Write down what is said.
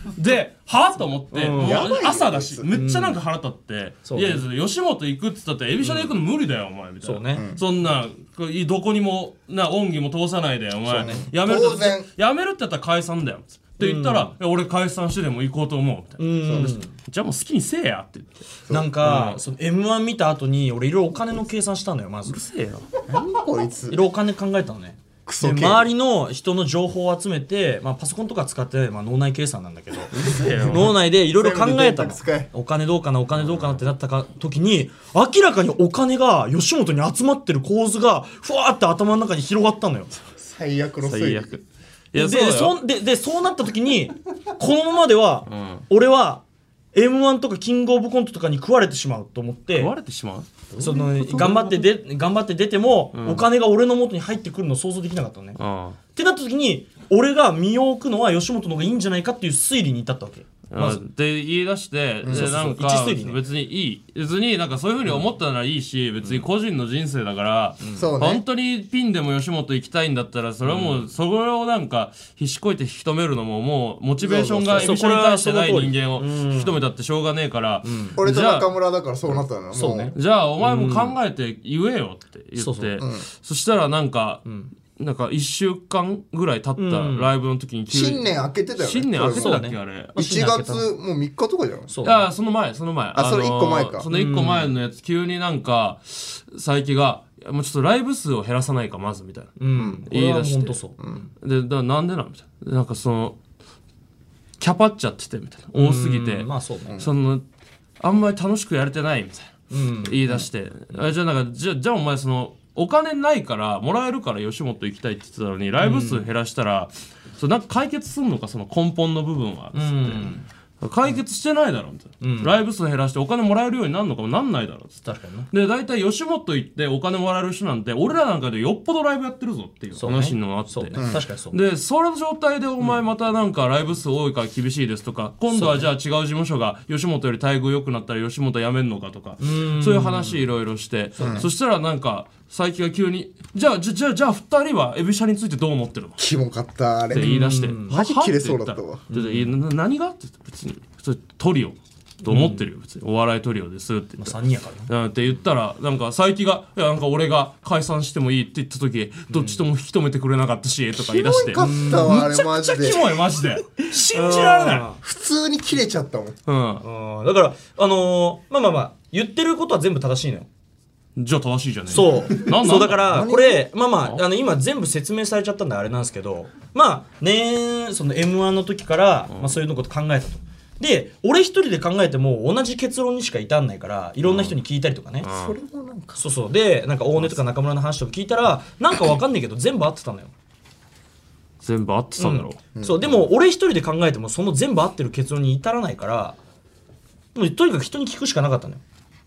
で、はぁと思って、もうやばいよ朝だし、めっちゃなんか腹立って、うんいやいや、それ吉本行くって言ったって、エビシャで行くの無理だよ、お前、みたいな。そうねそんな、こうどこにも、な、恩義も通さないで、お前、やめる当って然、やめるって言ったら解散だよ、つって。って言ったら、いや俺解散してでも行こうと思う、みたいな。うんじゃあもう好きにせえや、って言って。なんか、その M1 見た後に、俺いろいろお金の計算したのよ、まず。うるせえよ。こいついろいろお金考えたのね。クソで系周りの人の情報を集めて、まあ、パソコンとか使ってない、まあ、脳内計算なんだ けど 脳内でいろいろ考えた全部電の卓使えお金どうかなお金どうかなってなったか時に明らかにお金が吉本に集まってる構図がふわーって頭の中に広がったのよ最悪の推理最悪。いでそんででそうなった時にこのままでは、俺は m 1とかキングオブコントとかに食われてしまうと思って壊れてしまうその頑張ってで頑張って出ても、お金が俺の元に入ってくるのを想像できなかったのね、あってなった時に俺が身を置くのは吉本の方がいいんじゃないかっていう推理に至ったわけあ、まずで言い出して、そうでそうなんか一推理ね別にいい別になんかそういうふうに思ったならいいし、別に個人の人生だから、そうね本当にピンでも吉本行きたいんだったらそれはもう、それをなんか必死こいて引き止めるのももうモチベーションがエそうビそシうそうョンに対してないこれはその人通り間を引き止めたってしょうがねえから、俺とじゃあ中村だからそうなったのよもそうねじゃあお前も考えて言えよって言って、そうそううそしたらなんか、なんか1週間ぐらい経ったライブの時に急に新年明けてたよね新年明けてたっけ、そうねあれ1月もう3日とかじゃないそうああその前その前あそれ一個前かその一個前のやつ急になんか佐伯がいや「もうちょっとライブ数を減らさないかまず」みたいなうん言い俺は出して本当そう、でだなんでなんみたいなでなんかそのキャパっちゃっててみたいな多すぎてうんまあそうねそのあんまり楽しくやれてないみたいな、言い出して、あじゃあなんかじゃじゃあお前そのお金ないからもらえるから吉本行きたいって言ってたのにライブ数減らしたら、そうなんか解決すんのかその根本の部分はつって、解決してないだろみたいな、ライブ数減らしてお金もらえるようになるのかもなんないだろつって確かになで大体吉本行ってお金もらえる人なんて俺らなんかでよっぽどライブやってるぞっていうそうね話にもあって、そうね、確かにそうでその状態でお前またなんかライブ数多いから厳しいですとか今度はじゃあ違う事務所が吉本より待遇良くなったら吉本辞めんのかとかそういう話いろいろしてそしたらなんか佐伯が急に「じゃあじゃあじゃあじゃあ2人はエビシャについてどう思ってるの?」っキモかったあれて言い出してマジは切れそうだったわって言らでな何が?」って言って別にそれトリオと思ってるよ別にお笑いトリオです」って言って3人やからななんて言ったらなんか佐伯が「いやなんか俺が解散してもいい」って言った時どっちとも引き止めてくれなかったしとか言い出してキモかったわめあれちマゃくちゃジでキモいマジで信じられない普通に切れちゃったもんううんだからあのーまあまあまあ言ってることは全部正しいのよんじゃあ正しいじゃねえそうなんなんそうだからこれまあまああの今全部説明されちゃったんであれなんですけどまあねその m 1の時から、まあ、そういうのこと考えたと。で俺一人で考えても同じ結論にしか至んないからいろんな人に聞いたりとかね、それもなんかそうそうでなんか大根とか中村の話とか聞いたらなんかわかんないけど全部合ってたのよ、全部合ってたんだろそうでも俺一人で考えてもその全部合ってる結論に至らないからもうとにかく人に聞くしかなかったのよ